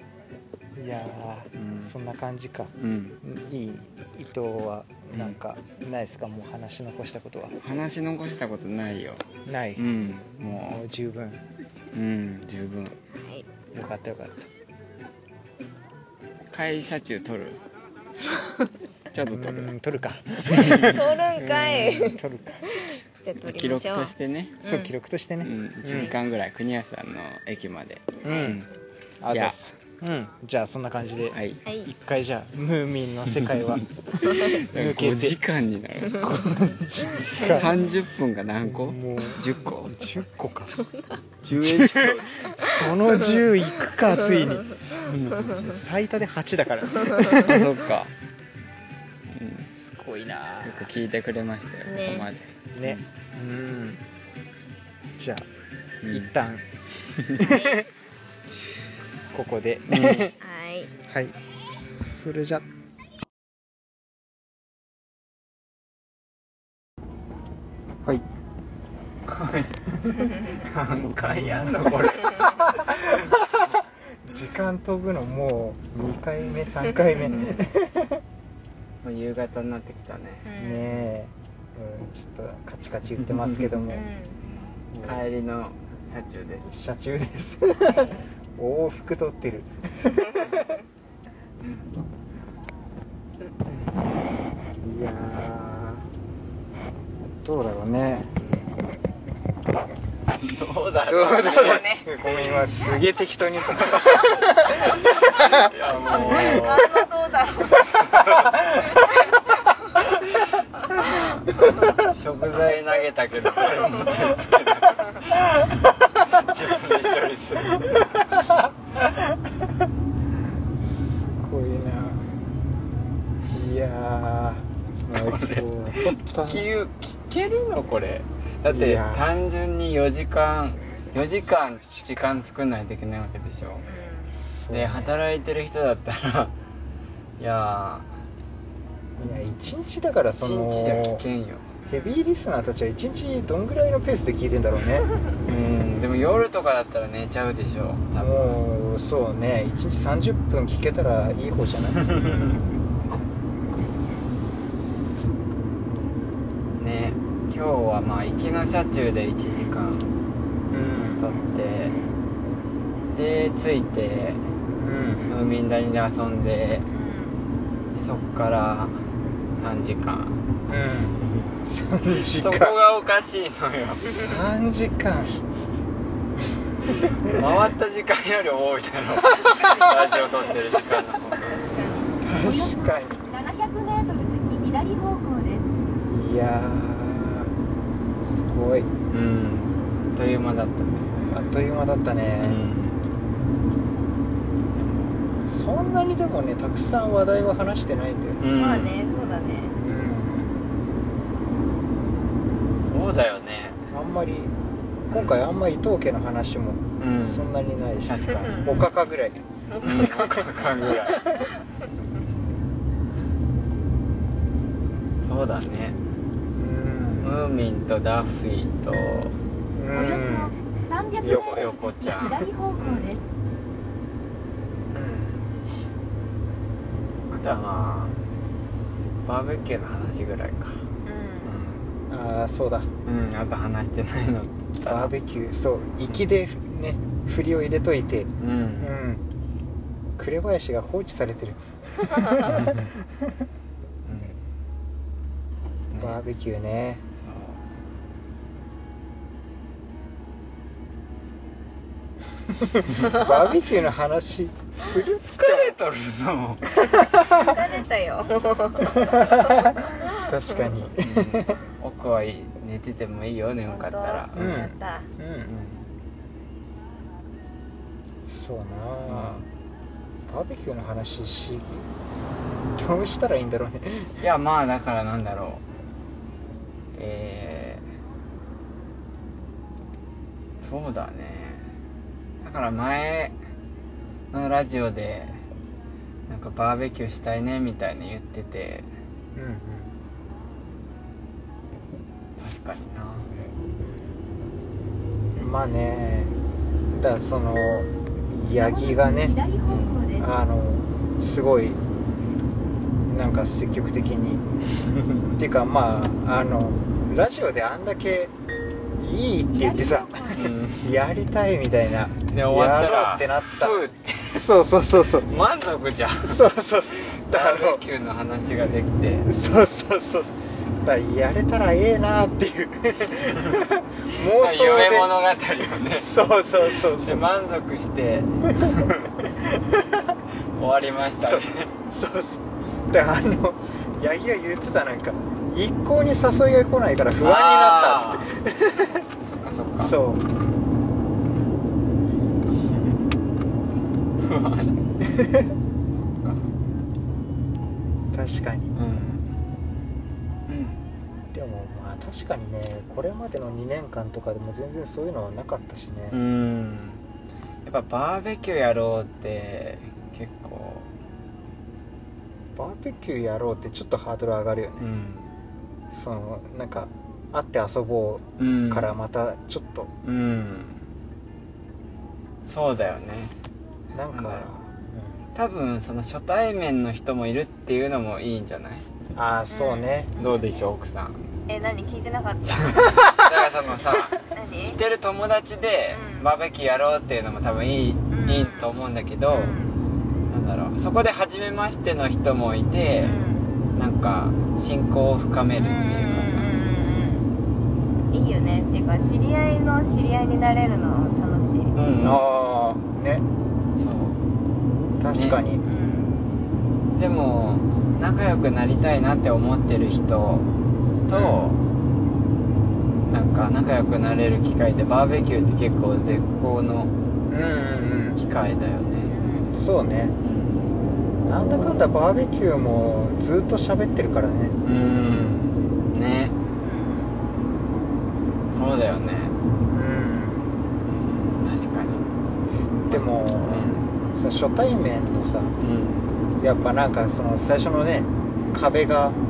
やー、うんそんな感じかうんいい伊藤はなんかないですか、もう話し残したことは話し残したことないよない、うんももう十分ううん十分はい。よかったよかった会社中取 るちょっと取うるん撮るか取るんかうんい。撮るかじゃあ取記りま録しょとうし。てねそううん記録としてうねん1時間ぐらい国安さんの駅までうん、あざっすうんじゃあそんな感じで、はいはい。一回じゃあムーミンの世界は抜け5時て間になる間30分が何個もう ?10 個10個か10エピソーその10いくかついにド最多で8だからあそっか、う、すごいなんよく聞いてくれましたよ、ねここまでねうんじゃあ、うん一旦ここで、はい。はいそれじゃはい何回やんのこれ 時間飛ぶのもう2回目3回目ねもう夕方になってきたねうん。え、うん、ちょっとカチカチ言ってますけども、うん帰りの車中で車中です 往復取ってるいやーどうだろうねどうだどうだろうねねごめん今すげえ適 当に言ったいやもうあのどうだろう。 食材投げたけど自分で処理するすごいないやーまあ今日はちょっと聞けるのこれだっていや単純に4時間4時間時間作んないといけないわけでしょそうねで働いてる人だったら いやいや一日だからーそ1の日じゃ危険よヘビーリスナーたちは一日どんぐらいのペースで聞いてんだろうねうんでも夜とかだったら寝ちゃうでしょ多分もうそうね一日30分聞けたらいい方じゃない ね今日はまあ行きの車中で1時間うん撮ってで着いてうんムーミン谷で遊んでうんでそこから3時間うん3時そこ間がおかしい のよ3時間回った時間より多 いだろラジオ撮ってる時間の方確がか700メートル先左方向です。にいやーすごいうんあっという間だったねあっという間だったうね、んそんなにでもねたくさん話題は話してないんだよねうんまあね、そうだね。そうだよねあんまり今回あんま伊藤家の話もうんそんなにないし、確かにおかかぐらいうんかか ぐらいそうだねうんムーミンとダッフィーとおよそ300メー横トル横ちゃ先ん左方向です。あとはまあバーベキューの話ぐらいかうん。ああそうだうん、うん、あと話してないのっつったらバーベキューそう粋でね振りを入れといてううんん紅林が放置され てるうんバーベキューね バーベキューの話する疲れとるの疲れた よ。確かに奥はいい寝ててもいいよ眠かったら本当やった。ううんんそうなあバーベキューの話しどうしたらいいんだろうねいやまあだからなんだろうえー、そうだねだから前のラジオでなんかバーベキューしたいねみたいに言っててうん確かになまあねだからその八木がね左方向です。あのすごいなんか積極的に っていうかまああのラジオであんだけいいって言ってさうんやりたいみたいなで終わったらやろうってなっふうったそうそうそうそう満足じゃんそうそうそうだからバーベキューの話ができてそうそうそうだからやれたらええなっていう 妄想で夢物語をねそうそうそうそでう満足して終わりましたそうねそうそうであの八木が言ってたなんか一向に誘いが来ないから不安になったっつってそっかそっ かそう不安そっか確かにうんでもまあ確かにねこれまでの2年間とかでも全然そういうのはなかったしね、うんうんやっぱバーベキューやろうって結構バーベキューやろうってちょっとハードル上がるようね、んそのなんか会って遊ぼううんからまたちょっと、うんそうだよねなんなんだかよ、多分その初対面の人もいるっていうのもいいんじゃないうんああそうね、どうでしょう奥さんえ、何聞いてなか った。だからそのさ 何知ってる友達でうんバーベキューやろうっていうのも多分いい,、んいいと思うんだけど、うんなんだろうそこで初めましての人もいてう、んなんか親交を深めるっていうかさ、うんうんうんうんいいよね。っていうか、知り合いの知り合いになれるの楽しい。うんうんああねそ確かに、うん。うでも仲良くなりたいなって思ってる人と、なんか仲良くなれる機会でバーベキューって結構絶好うのんうん機会だようねんうんそうねうんなんだかんだバーベキューもずっと喋ってるからねうんねうんそうだよねうん確かにでも、その初対面のさうんやっぱなんかその最初のね壁がう